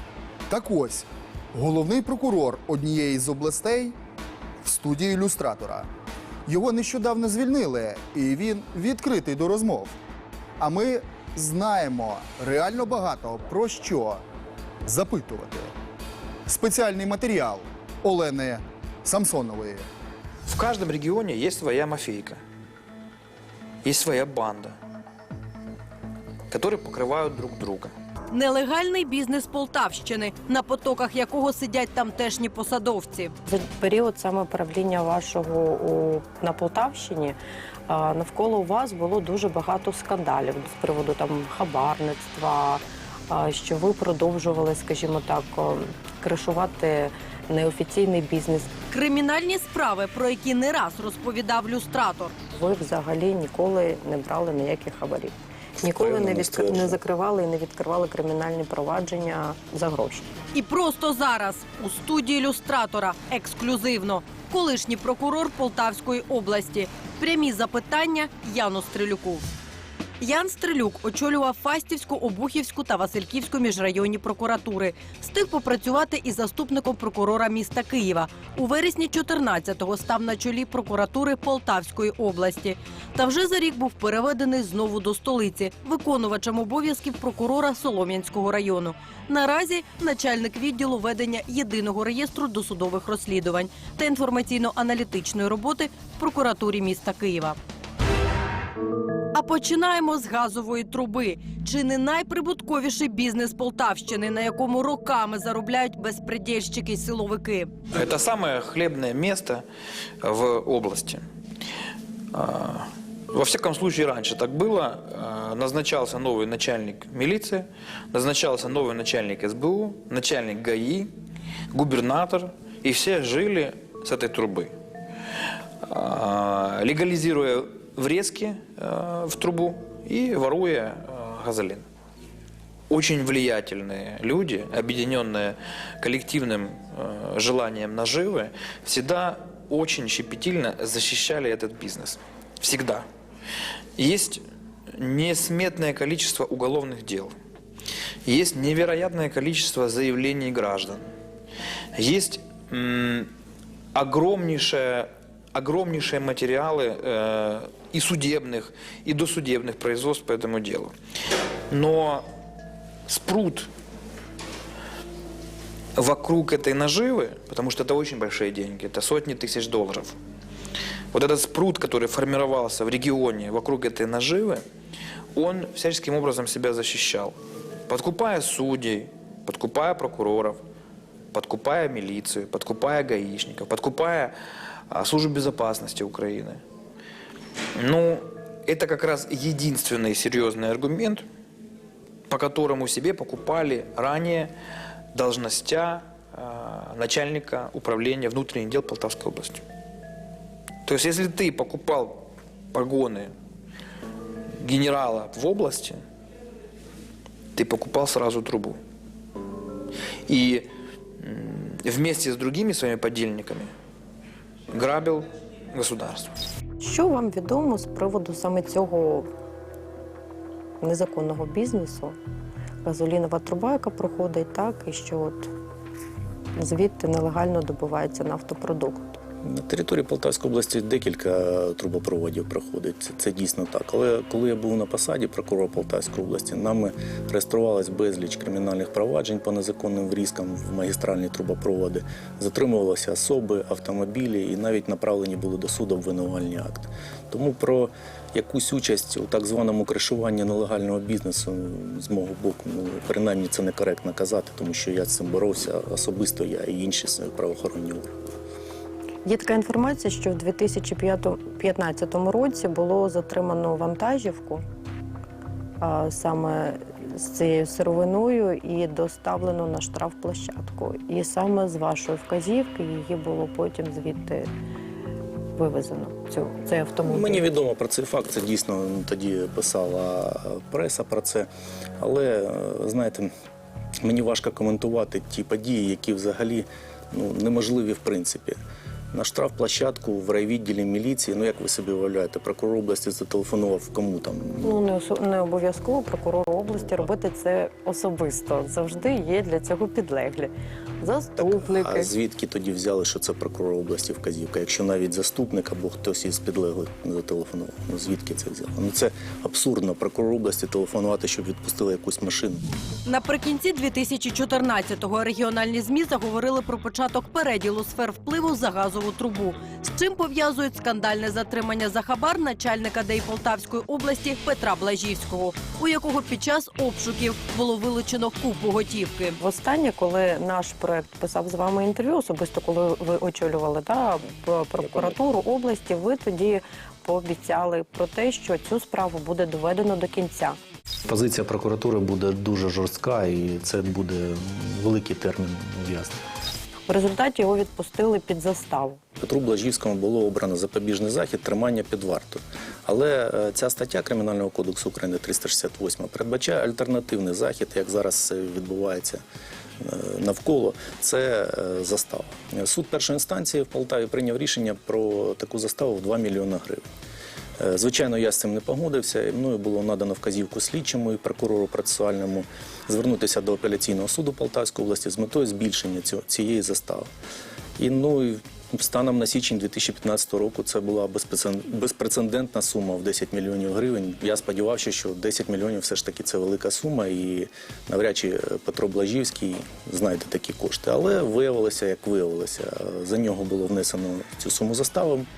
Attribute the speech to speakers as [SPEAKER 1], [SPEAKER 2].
[SPEAKER 1] Так ось, головний прокурор однієї з областей в студії ілюстратора. Його нещодавно звільнили, і він відкритий до розмов. А ми знаємо реально багато про що запитувати. Спеціальний матеріал Олени Самсонової.
[SPEAKER 2] В каждом регионе есть своя мафейка, есть своя банда, которые покрывают друг друга.
[SPEAKER 3] Нелегальний бізнес Полтавщини, на потоках якого сидять тамтешні посадовці.
[SPEAKER 4] За період саме правління вашого у, на Полтавщині навколо вас було дуже багато скандалів з приводу там хабарництва, що ви продовжували, скажімо так, кришувати неофіційний бізнес.
[SPEAKER 3] Кримінальні справи, про які не раз розповідав люстратор.
[SPEAKER 4] Ви взагалі ніколи не брали ніяких хабарів. Ніколи не, відкр... не закривали і не відкривали кримінальні провадження за гроші.
[SPEAKER 3] І просто зараз у студії люстратора ексклюзивно колишній прокурор Полтавської області. Прямі запитання Яну Стрелюку. Ян Стрелюк очолював Фастівську, Обухівську та Васильківську міжрайонні прокуратури. Встиг попрацювати із заступником прокурора міста Києва. У вересні 14-го став на чолі прокуратури Полтавської області. Та вже за рік був переведений знову до столиці, виконувачем обов'язків прокурора Солом'янського району. Наразі начальник відділу ведення єдиного реєстру досудових розслідувань та інформаційно-аналітичної роботи в прокуратурі міста Києва. А починаємо з газової труби. Чи не найприбутковіший бізнес Полтавщини, на якому роками заробляють безпредельщики і силовики?
[SPEAKER 2] Це саме хлібне місце в області. Во всяком случае, раньше так было. Назначался новый начальник милиции, назначался новый начальник СБУ, начальник ГАИ, губернатор. И все жили с этой трубы. Легализируя врезки а, в трубу и воруя а, газолин очень влиятельные люди, объединенные коллективным э, желанием наживы, всегда очень щепетильно защищали этот бизнес. Всегда. Есть несметное количество уголовных дел. Есть невероятное количество заявлений граждан. Есть м, огромнейшее, огромнейшие материалы э, и судебных, и досудебных производств по этому делу. Но спрут вокруг этой наживы, потому что это очень большие деньги, это сотни тысяч долларов. Вот этот спрут, который формировался в регионе вокруг этой наживы, он всяческим образом себя защищал. Подкупая судей, подкупая прокуроров, подкупая милицию, подкупая гаишников, подкупая а, службу безопасности Украины. Ну, это как раз единственный серьезный аргумент, по которому себе покупали ранее должностя э, начальника управления внутренних дел Полтавской области. То есть, если ты покупал погоны генерала в области, ты покупал сразу трубу. И вместе с другими своими подельниками грабил государство.
[SPEAKER 4] Що вам відомо з приводу саме цього незаконного бізнесу? Газолінова труба, яка проходить, так, і що от звідти нелегально добувається нафтопродукт.
[SPEAKER 5] На території Полтавської області декілька трубопроводів проходить. Це, це дійсно так. Але коли я був на посаді прокурора Полтавської області, нами реєструвалось безліч кримінальних проваджень по незаконним врізкам в магістральні трубопроводи. Затримувалися особи, автомобілі і навіть направлені були до суду обвинувальні акти. Тому про якусь участь у так званому кришуванні нелегального бізнесу з мого боку, ну принаймні це некоректно казати, тому що я з цим боровся особисто я і інші правоохоронні органи.
[SPEAKER 4] Є така інформація, що в 2015 році було затримано вантажівку саме з цією сировиною і доставлено на штрафплощадку. І саме з вашої вказівки її було потім звідти вивезено цей автомобіль?
[SPEAKER 5] Мені відомо про цей факт. Це дійсно тоді писала преса про це. Але е, знаєте, мені важко коментувати ті події, які взагалі ну, неможливі в принципі. На штрафплощадку в райвідділі міліції, ну як ви собі уявляєте, прокурор області зателефонував кому там
[SPEAKER 4] Ну не осо- не обов'язково прокурору області робити це особисто. Завжди є для цього підлеглі. Заступники.
[SPEAKER 5] А звідки тоді взяли, що це прокурор області вказівка? Якщо навіть заступник або хтось із підлеглих зателефонував, ну звідки це взяли? Ну це абсурдно. Прокурор області телефонувати, щоб відпустили якусь машину.
[SPEAKER 3] Наприкінці 2014-го регіональні змі заговорили про початок переділу сфер впливу за газову трубу. З чим пов'язують скандальне затримання за хабар начальника ДЕІ Полтавської області Петра Блажівського, у якого під час обшуків було вилучено купу готівки.
[SPEAKER 4] Востаннє, коли наш проект писав з вами інтерв'ю, особисто коли ви очолювали да, прокуратуру області, ви тоді пообіцяли про те, що цю справу буде доведено до кінця.
[SPEAKER 5] Позиція прокуратури буде дуже жорстка, і це буде великий термін ув'язнення.
[SPEAKER 4] В результаті його відпустили під заставу.
[SPEAKER 5] Петру Блажівському було обрано запобіжний захід тримання під вартою. Але е, ця стаття Кримінального кодексу України 368 передбачає альтернативний захід, як зараз відбувається е, навколо. Це е, застава. Суд першої інстанції в Полтаві прийняв рішення про таку заставу в 2 мільйони гривень. Е, Звичайно, я з цим не погодився. і Мною було надано вказівку слідчому і прокурору процесуальному звернутися до апеляційного суду Полтавської області з метою збільшення цього, цієї застави. І ну станом на січень 2015 року це була безпрецеден- безпрецедентна сума в 10 мільйонів гривень. Я сподівався, що 10 мільйонів все ж таки це велика сума, і навряд чи е, Петро Блажівський знайде такі кошти. Але виявилося, як виявилося, за нього було внесено цю суму застави.